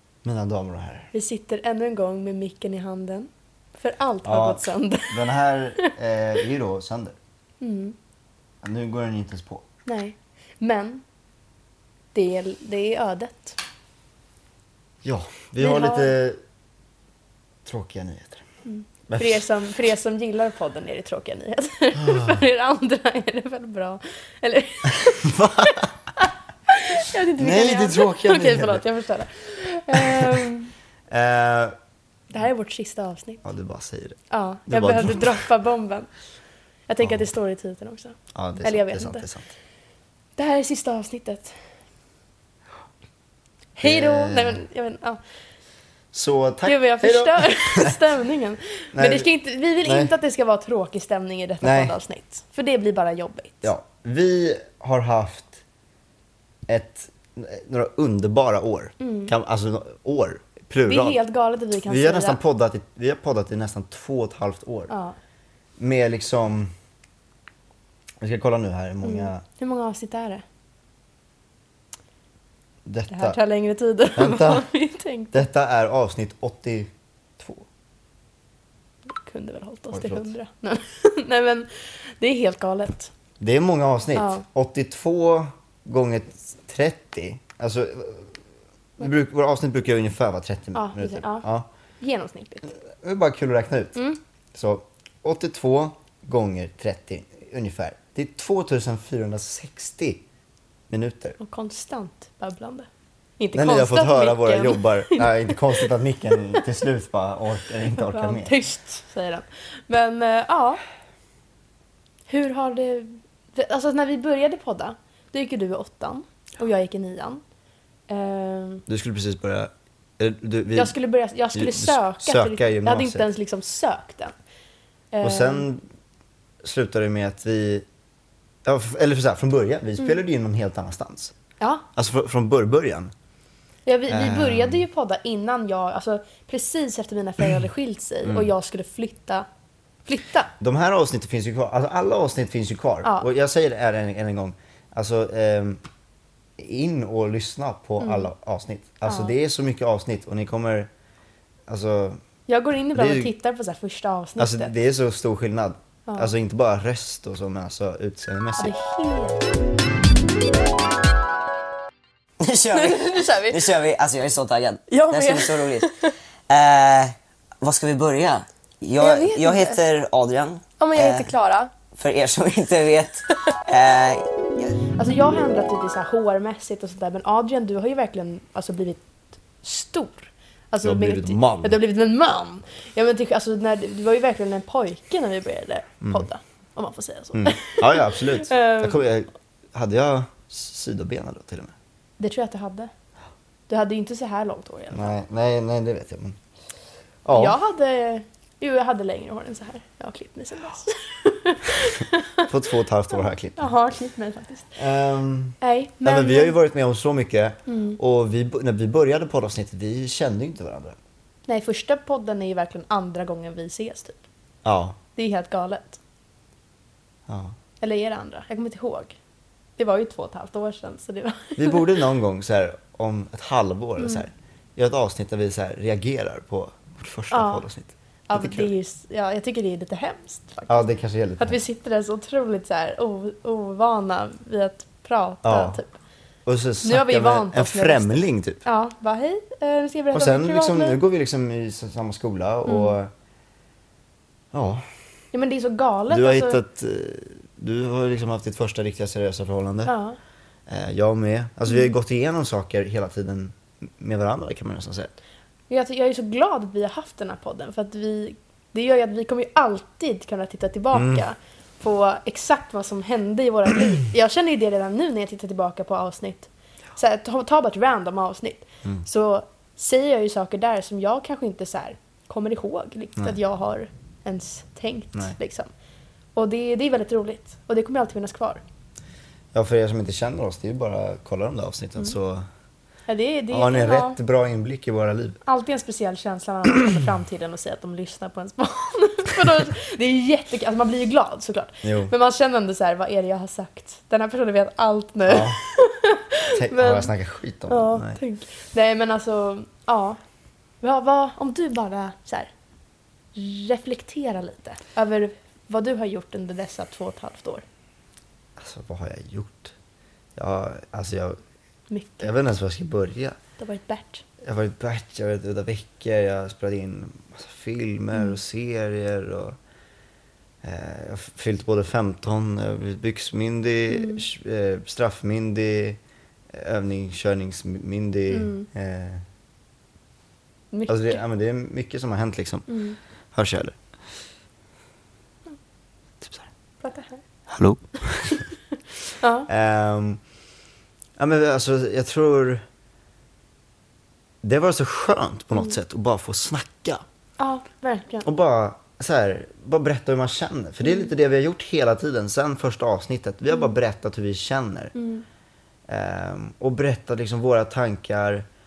Mina damer och herrar. Vi sitter ännu en gång med micken i handen. För allt har Ja. gått sönder. Den här eh, är ju då sönder. Mm, Nu går den inte ens på. nej. Men, det är, det är ödet. Ja, vi, Vi har har- Mm. lite tråkiga nyheter. Men- För er, som, för er som gillar podden är det tråkiga nyheter. Ah. för er andra är det väl bra. Eller... jag vet inte vilka Nej, ni det är är. tråkiga Okej, nyheter. förlåt. Jag förstår det. Ehm, Eh, det här är vårt sista avsnitt. ja, du bara säger det. Ja, Det jag var- behövde droppa bomben. Jag tänker Ja. att det står i titeln också. Ja, det är sant. Eller jag det vet är sant, inte. Det är sant. Det här är sista avsnittet. Hej då! Eh. Nej, men, jag men, ja. Så tack. Gud vad jag Hej då. förstör stämningen. men det ska inte, vi vill nej. inte att det ska vara tråkig stämning i detta Nej. poddavsnitt. För det blir bara jobbigt. Ja, vi har haft ett, några underbara år. Kan, alltså år, plural. Det är helt galet att Mm. vi kan vi säga... har, nästan poddat i, vi har poddat i nästan två och ett halvt år. ja. Med liksom... Vi ska kolla nu här hur många... Mm. Hur många avsnitt är det? Det här Detta, tar längre tid än Vänta. vad vi tänkte. detta är avsnitt 82. Vi kunde väl hållit oss Oj, till förlåt. hundra. Nej nej, men det är helt galet. Det är många avsnitt. Ja. 82 gånger 30. Alltså, eh, vi bruk, våra avsnitt brukar ju ungefär vara 30 Ja, minuter. precis, ja. Genomsnittligt. Det är bara kul att räkna ut. Mm. Så 82 gånger 30 ungefär. Det är 2460 minuter. Och konstant babblande. Inte När ni har konstant fått höra mycket. våra jobbar. Nej, inte konstigt att micken till slut bara orkar, inte orkar Fan, mer. Tyst, säger den. Men eh, ja. Hur har det... Alltså när vi började podda, då gick ju du i åttan och jag gick i nian. Eh, Du skulle precis börja... eller Du, vi, jag skulle, börja, jag skulle du- söka, söka till, Jag hade gymnasiet. inte ens liksom sökt den. Eh, Och sen slutade det med att vi... Ja, f- eller så här, från början, vi Mm. spelade ju in någon helt annanstans. Ja, Alltså fr- från bör- början. ja vi, vi Ehm. började ju podda innan jag, alltså precis efter mina föräldrar hade skilt sig och Mm. jag skulle flytta. Flytta? De här avsnitten finns ju kvar. Alltså alla avsnitt finns ju kvar. Ja. Och jag säger det här än, än en gång. Alltså, ehm, in och lyssna på alla avsnitt. Alltså Mm. Ja. det är så mycket avsnitt och ni kommer... Alltså, Jag går in ibland Det och är ju- tittar på så här första avsnittet. alltså det är så stor skillnad. Ja. Alltså inte bara röst och så men alltså Ja, utseendemässigt. det är helt... Nu kör vi! Nu kör vi! Nu kör vi! Alltså jag är så taggad. Jag det här ska med. bli så roligt. Eh, var ska vi börja? Jag, Jag vet inte. heter Adrian. Ja, men jag Eh, Äh. heter Klara. för er som inte vet. Eh, Alltså jag har ändrat lite så här hårmässigt och sånt där men Adrian du har ju verkligen alltså, blivit stor. Alltså, Jag har med- blivit en man. Ja, du har blivit en man. Ja, men, till- alltså, när, du var ju verkligen en pojke när vi började podda. Om man får säga så. Mm. Ja, ja absolut. Ehm. jag kommer, jag, hade jag sidobena då till och med? Det tror jag att du hade. Du hade ju inte så här långt hår i alla fall. Nej, nej, nej det vet jag. Men... Jag Ja, hade... Jo, jag hade längre hår än så här. Jag har klippt mig sen dess. på två och ett halvt år har jag klippt. Jag har klippt mig faktiskt. Ehm, Nej, men... Mm. nej, men vi har ju varit med om så mycket och vi, bo- när vi började poddavsnittet, vi kände ju inte varandra. Nej, första podden är ju verkligen andra gången vi ses typ. Ja. Det är helt galet. ja. Eller är det andra? Jag kommer inte ihåg. Det var ju två och ett halvt år sedan. Så det var... Vi borde någon gång så här, om ett halvår eller så här, Mm. göra ett avsnitt där vi så här, reagerar på vårt första Ja. poddavsnitt. ja, Lite det är kul. ju, ja, jag tycker det är lite hemskt. Faktiskt. Ja, det kanske är lite... Att vi sitter där så otroligt så här, o, ovana vid att prata. Ja. Typ. Och så Nu har vi snackar med vant en oss med rösten. främling typ. ja, bara hej, eh, nu ska jag berätta Och sen om mitt liksom, nu privatliv. går vi liksom i s- samma skola och... Mm. Ja, Ja, men det är så galet. du har alltså. hittat... eh, Du har liksom haft ditt första riktiga seriösa förhållande. Ja. Mm. Eh, Jag med. Alltså vi har ju gått igenom saker hela tiden med varandra kan man nästan säga. Jag, jag är så glad att vi har haft den här podden. För att vi, det gör ju att vi kommer ju alltid kunna titta tillbaka Mm. på exakt vad som hände i våra liv. Jag känner ju det redan nu när jag tittar tillbaka på avsnitt. Så här, ta, ta bara ett random avsnitt. Mm. Så säger jag ju saker där som jag kanske inte så här, kommer ihåg riktigt Nej. att jag har ens tänkt. Nej. Liksom. Och det, det är väldigt roligt. Och det kommer alltid finnas kvar. Ja, för er som inte känner oss, det är ju bara att kolla de där avsnitten så Ja, Mm. det, det har ni ja, rätt bra inblick i våra liv. Alltid en speciell känsla när man kommer fram till den och säger att de lyssnar på ens barn. För då, det är ju jättekul, alltså man blir ju glad såklart. Jo. Men man känner ändå så här, vad är det jag har sagt? Den här personen vet allt nu. Ja. Tänk, Men- har jag snackat skit om Ja, Nej. tänk. Nej, men alltså, ja. Va, va, om du bara så här, reflektera lite över vad du har gjort under dessa två och ett halvt år. Alltså, vad har jag gjort? Jag, alltså, jag, Mycket. jag vet inte ens var jag ska börja. Det har varit Bert. Jag har varit batch, jag har varit ute veckor, jag har spelat in massa filmer Mm. och serier. Och, eh, jag har fyllt både 15, jag har blivit byxmyndig, Mm. sh- eh, straffmyndig, övningskörningsmyndig. Mm. Eh, Mycket. alltså det, ja, men det är mycket som har hänt liksom. mm. Hörs jag eller? Typ så här. Prata här. Hallå? Ja. Ehm, ja, men alltså, jag tror... Det var så skönt Mm. på något sätt att bara få snacka. ja, verkligen. Och bara, så här, bara berätta hur man känner. För det Mm. är lite det vi har gjort hela tiden sen första avsnittet. Vi har bara berättat hur vi känner. Mm. Ehm, och berättat liksom våra tankar.